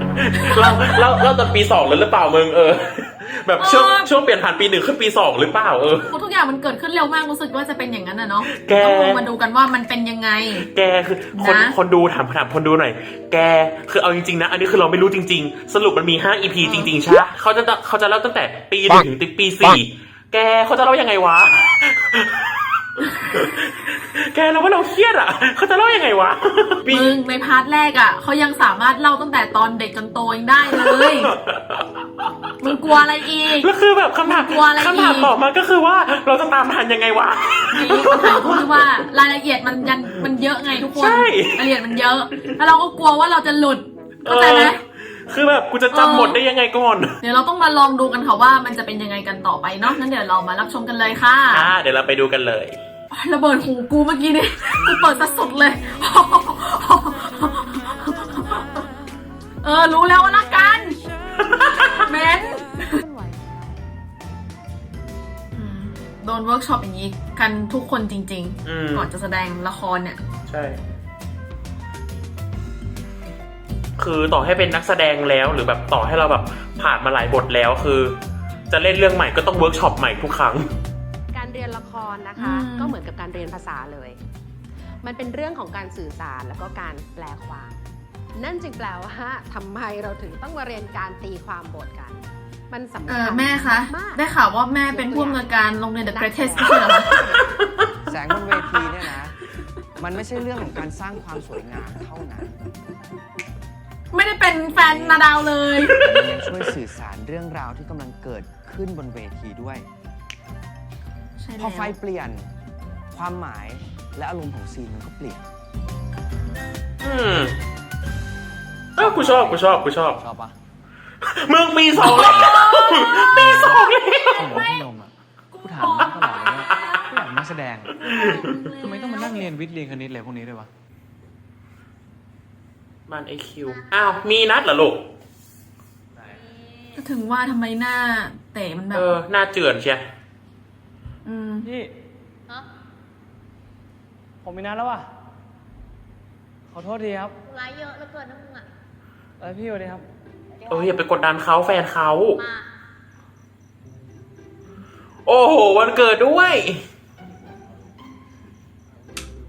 เราเราเราตอนปีสองแล้วหรือเปล่ามึงเออ แบบช่วงเออ ช่วงเปลี่ยนผ่านปีหนึ่งขึ้นปีสองหรือเปล่าเออทุกอย่างมันเกิดขึ้นเร็วมากรู้สึกว่าจะเป็นอย่างนั้นนะเนาะแก ต้องมาดูกันว่ามันเป็นยังไง แกคือคนนะ คนดูถามถามคนดูหน่อย แกคือเอาจริงๆนะ อันนี้คือเราไม่รู้จริง ๆ สรุปมันมี 5 EP จริงๆใช่ปะเขาจะเขาจะเล่าตั้งแต่ปีหนึ่งถึงปีสี่แกเขาจะเล่ายังไงวะ แกเราว่าเราเครียดอะ เขาจะเล่ายังไงวะปีมึงในพาร์ทแรกอะเขายังสามารถเล่าตั้งแต่ตอนเด็กจนโตยังได้เลยมึงกลัวอะไรอีกแล้วคือแบบคำถามกลัวอะไรอีกคำถามต่อมาก็คือว่าเราจะตามทันยังไงวะนี่ปัญหาก็คือว่ารายละเอียดมันยันมันเยอะไงทุกคนใช่รายละเอียดมันเยอะ แล้วเราก็กลัวว่าเราจะหลุดเข้าใจไหมเออคือแบบกูจะจำหมดได้ยังไงก่อน เดี๋ยวเราต้องมาลองดูกันค่ะว่ามันจะเป็นยังไงกันต่อไปเนาะงั้นเดี๋ยวเรามารับชมกันเลยค่ะอ่าเดี๋ยวเราไปดูกันเลย ระเบิดหูกูเมื่อกี้นี่กูเปิดสะสุดเลย เออ รู้แล้วว่ารักกันเมนอืมโดนเวิร์กช็อปอย่างนี้ กันทุกคนจริง อืม ๆ ก่อนจะแสดงละครเนี่ย ใช่ คือต่อให้เป็นนักแสดงแล้วหรือแบบต่อให้เราแบบผ่านมาหลายบทแล้วคือ จะเล่นเรื่องใหม่ก็ต้องเวิร์กช็อปใหม่ทุกครั้งการเรียน ละครนะคะอืมก็เหมือนกับการเรียนภาษาเลย มันเป็นเรื่องของการสื่อสารแล้วก็การแปลความ นั่นจึงแปลว่าทำไมเราถึงต้องมาเรียนการตีความบทกัน มันสำเอคัอญแม่คะมากได้ข่าวว่าแม่เป็นผู้อำนวยการโรงเรียน The Greatest ไม่ใช่เหรอคะแสงบนเวทีเนี่ยนะ มันไม่ใช่เรื่องของการสร้างความสวยงามเท่านั้นไม่ได้เป็นแฟนนาดาวเลย มันยังช่วยสื่อสารเรื่องราวที่กำลังเกิดขึ้นบนเวทีด้วยใช่พอไฟแล้วเปลี่ยนความหมายและอารมณ์ของซีนมันก็เปลี่ยน อืมเออกูชอบกูชอบกูชอบ ชอบปะมึงปีสองแล้วปีสองแล้วสมองพี่นมอะกูถามมาตลอดเลยว่ากูอยากเป็นนักแสดงอะทำไมต้องมานั่งเรียนวิทย์เรียนคณิตอะไรพวกนี้ด้วยวะมันไอคิวอ้าวมีนัดเหรอลูกก็ถึงว่าทำไมหน้าเต๋มันแบเอบอหน้าเจือนเชีย อืมพี่ผมมีนัดแล้วว่ะ ขอโทษทีครับร้ายเยอะเหลือเกินนะมึงอะ เออพี่สวัสดีครับ เอออย่าไปกดดันเขาแฟนเขา มาโอ้โห วันเกิดด้วย